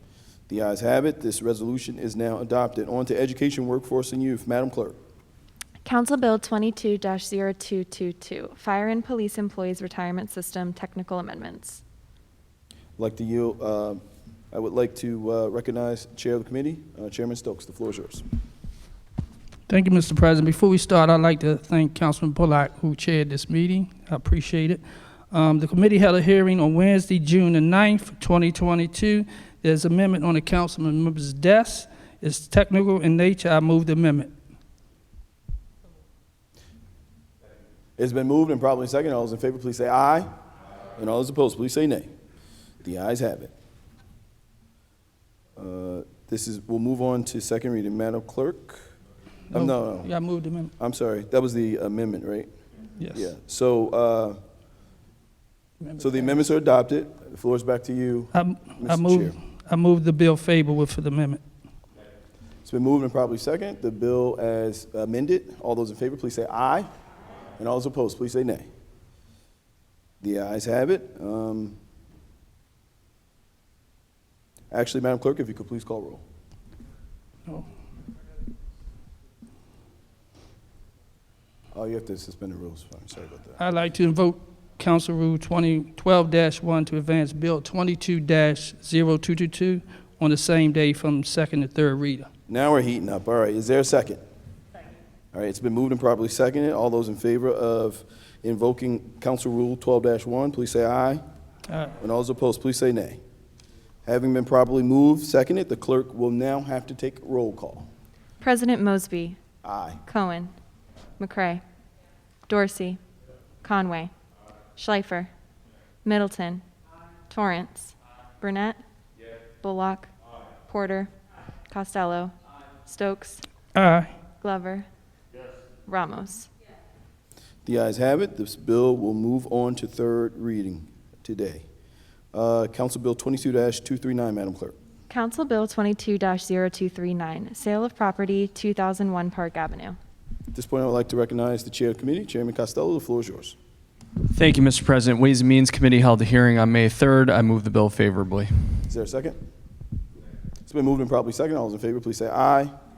The ayes have it. This resolution is now adopted. On to Education, Workforce, and Youth. Madam Clerk. Council Bill 22-0222, Fire and Police Employees Retirement System Technical Amendments. I'd like to yield, uh, I would like to uh, recognize Chair of the Committee, uh, Chairman Stokes. The floor is yours. Thank you, Mr. President. Before we start, I'd like to thank Councilman Bullock, who chaired this meeting. I appreciate it. Um, The committee held a hearing on Wednesday, June the 9th, 2022. There's amendment on the councilman member's desk. It's technical in nature. I move the amendment. It's been moved and properly seconded. All those in favor, please say aye. And all those opposed, please say nay. The ayes have it. Uh, This is, we'll move on to second reading. Madam Clerk? Oh, No, no, Yeah, I moved the amendment, I'm sorry. That was the amendment, right? yes. Yeah, so, uh, so the amendments are adopted. The floor is back to you. I I Mr. move, Chair. I move the bill favorable for the amendment. It's been moved and properly seconded. The bill as amended. All those in favor, please say aye. And all those opposed, please say nay. The ayes have it. Um, Actually, Madam Clerk, if you could please call roll. No. Oh, you have to suspend the rules. I'm sorry about that. I'd like to invoke Council Rule 2012-1 to advance Bill 22-0222 on the same day from second to third reader. Now we're heating up. All right, is there a second? All right, it's been moved and properly seconded. All those in favor of invoking Council Rule 12-1, please say aye. Aye. And all those opposed, please say nay. Having been properly moved, seconded, the clerk will now have to take roll call. President Mosby, Aye. Cohen, McCray, Dorsey, Conway, Schleifer, Middleton, Torrance, Burnett, Bullock, Porter, Costello, Stokes, Aye. Glover, Ramos. The ayes have it. This bill will move on to third reading today. Uh, Council Bill 22-239, Madam Clerk. Council Bill 22-0239, Sale of Property, 2001 Park Avenue. At this point, I would like to recognize the Chair of the Committee, Chairman Costello. The floor is yours. Thank you, Mr. President. Ways and Means Committee held a hearing on May 3rd. I move the bill favorably. Is there a second? It's been moved and properly seconded. All those in favor, please say aye.